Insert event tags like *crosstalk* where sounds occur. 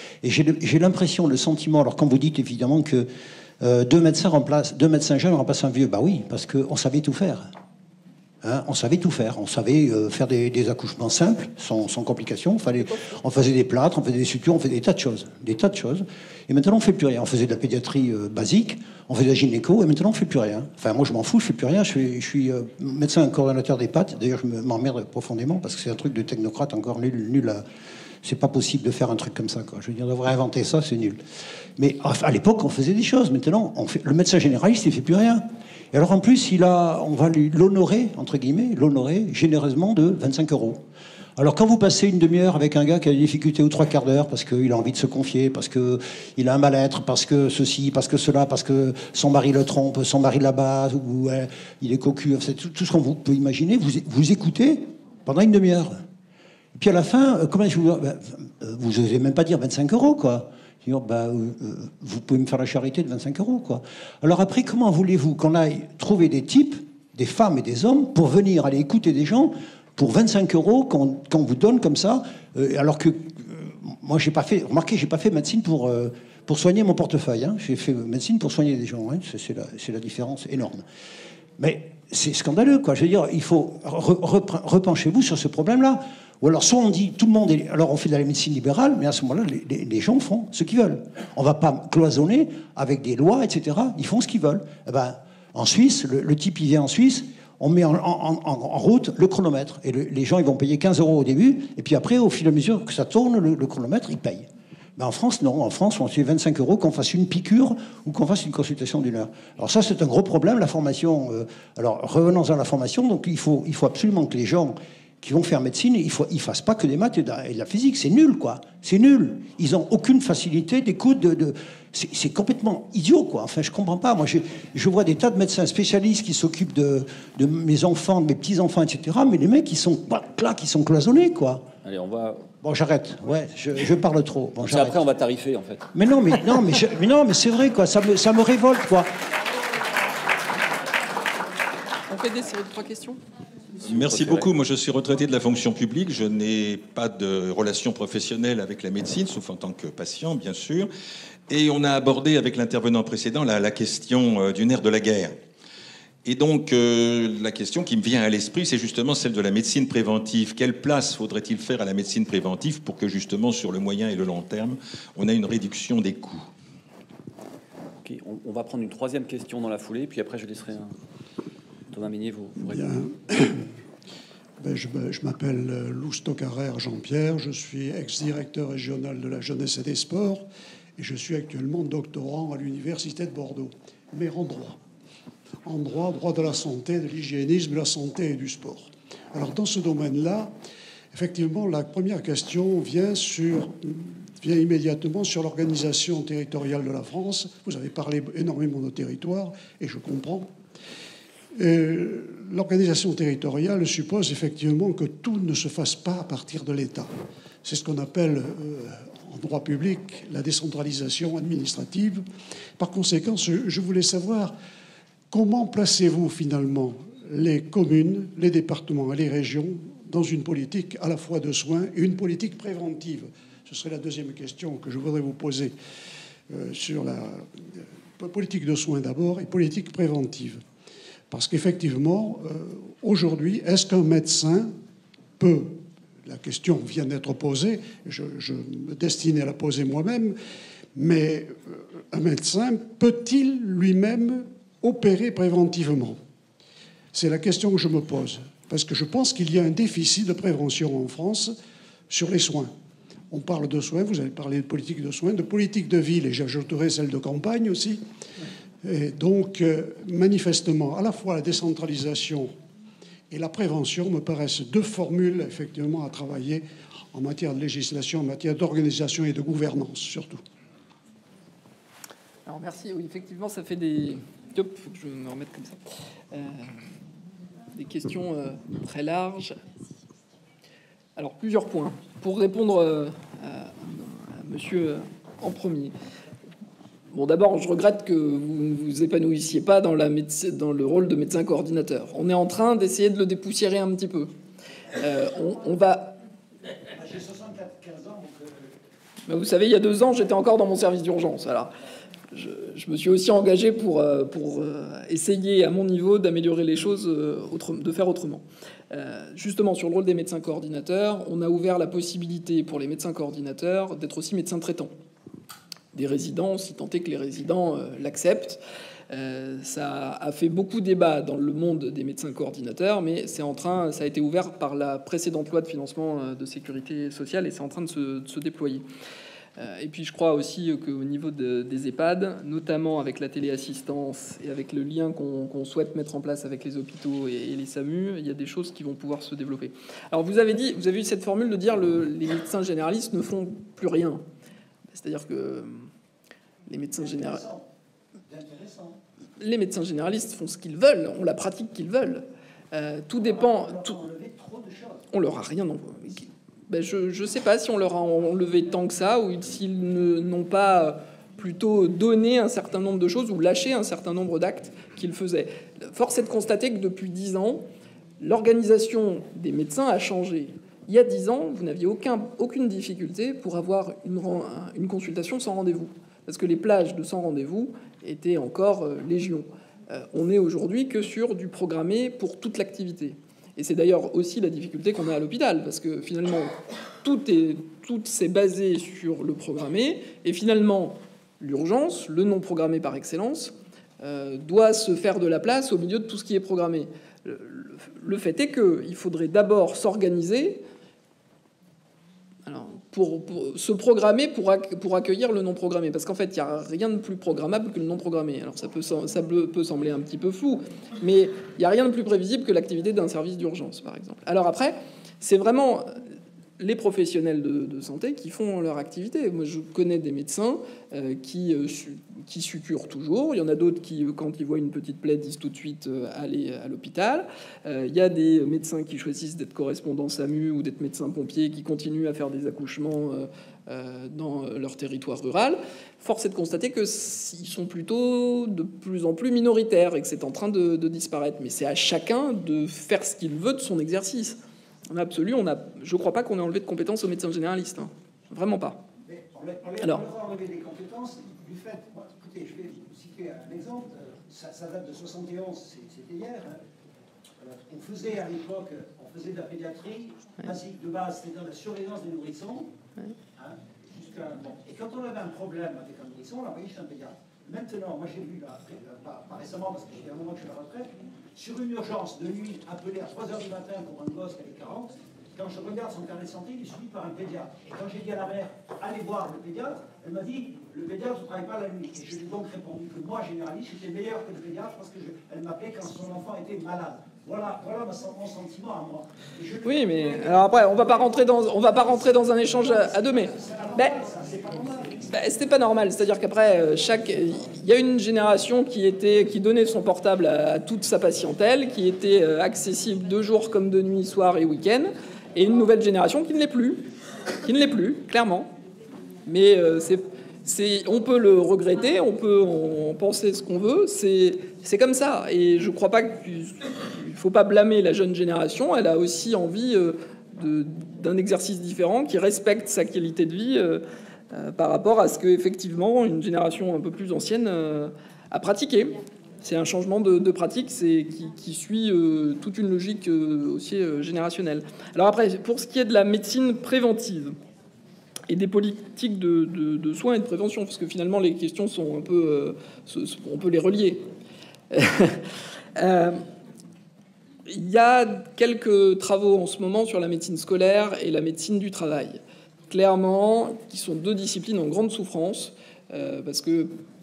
Et j'ai l'impression, le sentiment, alors quand vous dites évidemment que euh, deux médecins remplacent, deux médecins jeunes remplacent un vieux, bah oui, parce qu'on savait tout faire. Hein, on savait tout faire. On savait euh, faire des, accouchements simples, sans, complications. On faisait des plâtres, on faisait des sutures, on faisait des tas de choses. Des tas de choses. Et maintenant, on fait plus rien. On faisait de la pédiatrie euh, basique, on faisait de la gynéco, et maintenant, on fait plus rien. Enfin, moi, je m'en fous, je fais plus rien. Je suis, médecin coordonnateur des pattes. D'ailleurs, je m'emmerde profondément parce que c'est un truc de technocrate encore nul, nul à. C'est pas possible de faire un truc comme ça. Quoi. Je veux dire, d'avoir inventé ça, c'est nul. Mais à l'époque, on faisait des choses. Maintenant, on fait, le médecin généraliste, il fait plus rien. Et alors en plus, il a, on va l'honorer, entre guillemets, l'honorer généreusement de 25 euros. Alors quand vous passez une demi-heure avec un gars qui a des difficultés ou trois quarts d'heure parce qu'il a envie de se confier, parce qu'il a un mal-être, parce que ceci, parce que cela, parce que son mari le trompe, son mari là-bas, ou ouais, il est cocu, tout, ce qu'on peut imaginer, vous, vous écoutez pendant une demi-heure. Puis à la fin, comment je vous... Ben, vous n'osez même pas dire 25 euros, quoi. Dire, bah, euh, vous pouvez me faire la charité de 25 euros, quoi. Alors après, comment voulez-vous qu'on aille trouver des types, des femmes et des hommes, pour venir aller écouter des gens pour 25 euros qu'on qu vous donne comme ça, euh, alors que euh, moi, j'ai pas fait, remarquez, j'ai pas fait médecine pour, euh, pour soigner mon portefeuille. Hein. J'ai fait médecine pour soigner des gens. Hein. C'est la, différence énorme. Mais c'est scandaleux, quoi. Je veux dire, il faut re, repenchez-vous sur ce problème-là. Ou alors, soit on dit tout le monde. Alors, on fait de la médecine libérale, mais à ce moment-là, les, gens font ce qu'ils veulent. On va pas cloisonner avec des lois, etc. Ils font ce qu'ils veulent. Eh ben, en Suisse, le, type, il vient en Suisse, on met en, route le chronomètre. Et le, les gens, ils vont payer 15 euros au début, et puis après, au fur et à mesure que ça tourne, le, le chronomètre, ils payent. Mais en France, non. En France, on fait 25 euros qu'on fasse une piqûre ou qu'on fasse une consultation d'une heure. Alors ça, c'est un gros problème, la formation. Euh, alors, revenons à la formation. Donc, il faut, il faut absolument que les gens qui vont faire médecine, il faut, ils fassent pas que des maths et de la, et de la physique. C'est nul, quoi. C'est nul. Ils ont aucune facilité d'écoute. De, de... C'est complètement idiot, quoi. Enfin, je comprends pas. Moi, je, je vois des tas de médecins spécialistes qui s'occupent de, de, mes enfants, de mes petits-enfants, etc. Mais les mecs, ils sont là, qui sont cloisonnés, quoi. Allez, on va... Bon, j'arrête. Ouais, je, je, parle trop. Bon, après, on va tarifer, en fait. Mais non, mais, non, mais, je, mais, non, mais c'est vrai, quoi. Ça me, ça me révolte, quoi. On fait des séries de trois questions? Merci beaucoup. Moi, je suis retraité de la fonction publique. Je n'ai pas de relation professionnelle avec la médecine, sauf en tant que patient, bien sûr. Et on a abordé avec l'intervenant précédent la, la question euh, du nerf de la guerre. Et donc, euh, la question qui me vient à l'esprit, c'est justement celle de la médecine préventive. Quelle place faudrait-il faire à la médecine préventive pour que, justement, sur le moyen et le long terme, on ait une réduction des coûts? On, on, va prendre une troisième question dans la foulée, puis après, je laisserai un... Thomas Minier vous. *coughs* Ben, je, je m'appelle Lousto Carrère Jean-Pierre, je suis ex-directeur régional de la jeunesse et des sports et je suis actuellement doctorant à l'Université de Bordeaux, mais en droit. En droit, droit de la santé, de l'hygiénisme, de la santé et du sport. Alors dans ce domaine-là, effectivement, la première question vient, sur, vient immédiatement sur l'organisation territoriale de la France. Vous avez parlé énormément de territoire et je comprends. L'organisation territoriale suppose effectivement que tout ne se fasse pas à partir de l'État. C'est ce qu'on appelle euh, en droit public la décentralisation administrative. Par conséquent, je voulais savoir comment placez-vous finalement les communes, les départements et les régions dans une politique à la fois de soins et une politique préventive. Ce serait la deuxième question que je voudrais vous poser euh, sur la euh, politique de soins d'abord et politique préventive. Parce qu'effectivement, euh, aujourd'hui, est-ce qu'un médecin peut, la question vient d'être posée, je, me destinais à la poser moi-même, mais euh, un médecin peut-il lui-même opérer préventivement? C'est la question que je me pose. parce que je pense qu'il y a un déficit de prévention en France sur les soins. On parle de soins, vous avez parlé de politique de soins, de politique de ville, et j'ajouterai celle de campagne aussi. Et donc, euh, manifestement, à la fois la décentralisation et la prévention me paraissent deux formules, effectivement, à travailler en matière de législation, en matière d'organisation et de gouvernance, surtout. Alors, merci. Oui, effectivement, ça fait des. Hop, faut que je me remette comme ça. Euh, des questions euh, très larges. Alors, plusieurs points. Pour répondre à, monsieur en premier. Bon, d'abord, je regrette que vous ne vous épanouissiez pas dans, la dans le rôle de médecin coordinateur. On est en train d'essayer de le dépoussiérer un petit peu. on, va. J'ai 64, 15 ans. Donc vous savez, il y a deux ans, j'étais encore dans mon service d'urgence. Alors, je, me suis aussi engagé pour, euh, pour euh, essayer à mon niveau d'améliorer les choses, euh, de faire autrement. justement, sur le rôle des médecins coordinateurs, on a ouvert la possibilité pour les médecins coordinateurs d'être aussi médecins traitants. Des résidents, si tant est que les résidents l'acceptent. ça a fait beaucoup débat dans le monde des médecins coordinateurs, mais c'est en train, ça a été ouvert par la précédente loi de financement de sécurité sociale et c'est en train de se déployer. Euh, et puis je crois aussi qu'au niveau des EHPAD, notamment avec la téléassistance et avec le lien qu'on souhaite mettre en place avec les hôpitaux et, les SAMU, il y a des choses qui vont pouvoir se développer. Alors vous avez dit, vous avez eu cette formule de dire le, les médecins généralistes ne font plus rien. C'est-à-dire que les médecins généralistes, les médecins généralistes font ce qu'ils veulent, ont la pratique qu'ils veulent. Euh, tout dépend. Tout... On leur a rien ben, je ne sais pas si on leur a enlevé tant que ça, ou s'ils n'ont pas plutôt donné un certain nombre de choses ou lâché un certain nombre d'actes qu'ils faisaient. Force est de constater que depuis dix ans, l'organisation des médecins a changé. Il y a dix ans, vous n'aviez aucun, aucune difficulté pour avoir une, une consultation sans rendez-vous, parce que les plages de sans rendez-vous étaient encore euh, légion. Euh, on est aujourd'hui que sur du programmé pour toute l'activité. Et c'est d'ailleurs aussi la difficulté qu'on a à l'hôpital, parce que finalement, tout est tout s'est basé sur le programmé, et finalement, l'urgence, le non programmé par excellence, euh, doit se faire de la place au milieu de tout ce qui est programmé. Le, fait est qu'il faudrait d'abord s'organiser pour, se programmer pour, pour, accueillir le non programmé. Parce qu'en fait, il n'y a rien de plus programmable que le non programmé. Alors ça peut, ça peut sembler un petit peu flou, mais il n'y a rien de plus prévisible que l'activité d'un service d'urgence, par exemple. Alors après, c'est vraiment les professionnels de, santé qui font leur activité. Moi, je connais des médecins euh, qui, euh, qui succurent toujours. Il y en a d'autres qui, quand ils voient une petite plaie, disent tout de suite euh, aller à l'hôpital. il y a des médecins qui choisissent d'être correspondants SAMU ou d'être médecins pompiers qui continuent à faire des accouchements dans leur territoire rural. Force est de constater que sont plutôt de plus en plus minoritaires et que c'est en train de disparaître. Mais c'est à chacun de faire ce qu'il veut de son exercice. En absolu, on a, je ne crois pas qu'on ait enlevé de compétences aux médecins généralistes. Hein. Vraiment pas. Mais on, on, Alors, on enlevé des compétences du fait. écoutez, je vais vous citer un exemple. Ça, date de 71, c'était hier. Hein. On faisait à l'époque, on faisait de la pédiatrie basique de base, c'est-à-dire la surveillance des nourrissons. Hein, et quand on avait un problème avec un nourrisson, on l'envoyait chez un pédiatre. Maintenant, moi j'ai vu, là, pas, récemment, parce que j'ai un moment que je suis à la retraite, sur une urgence de nuit appelée à 3h du matin pour un gosse qui avait 40, quand je regarde son carnet de santé, il est suivi par un pédiatre. Et quand j'ai dit à la mère, allez voir le pédiatre, elle m'a dit, le pédiatre ne travaille pas la nuit. Et je lui ai donc répondu que moi, généraliste, j'étais meilleur que le pédiatre parce qu'elle m'appelait quand son enfant était malade. Voilà, voilà mon sentiment à moi. Oui, mais alors après, on va pas rentrer dans, on va pas rentrer dans un échange à, deux, mais, mais bah, c'était pas normal. C'est-à-dire qu'après, euh, chaque, il y a une génération qui était, qui donnait son portable à, toute sa patientèle, qui était euh, accessible de jour comme de nuit, soir et week-end, et une nouvelle génération qui ne l'est plus, qui ne l'est plus, clairement. Mais euh, c'est, on peut le regretter, on peut en penser ce qu'on veut, c'est, c'est comme ça. Et je crois pas qu'il faut pas blâmer la jeune génération. Elle a aussi envie d'un exercice différent qui respecte sa qualité de vie. Par rapport à ce que effectivement une génération un peu plus ancienne euh, a pratiqué. C'est un changement de, pratique qui, qui, suit euh, toute une logique aussi générationnelle. Alors après, pour ce qui est de la médecine préventive et des politiques de, soins et de prévention, parce que finalement les questions sont un peu, on peut les relier. *laughs* il y a quelques travaux en ce moment sur la médecine scolaire et la médecine du travail. Clairement, qui sont deux disciplines en grande souffrance, euh, parce que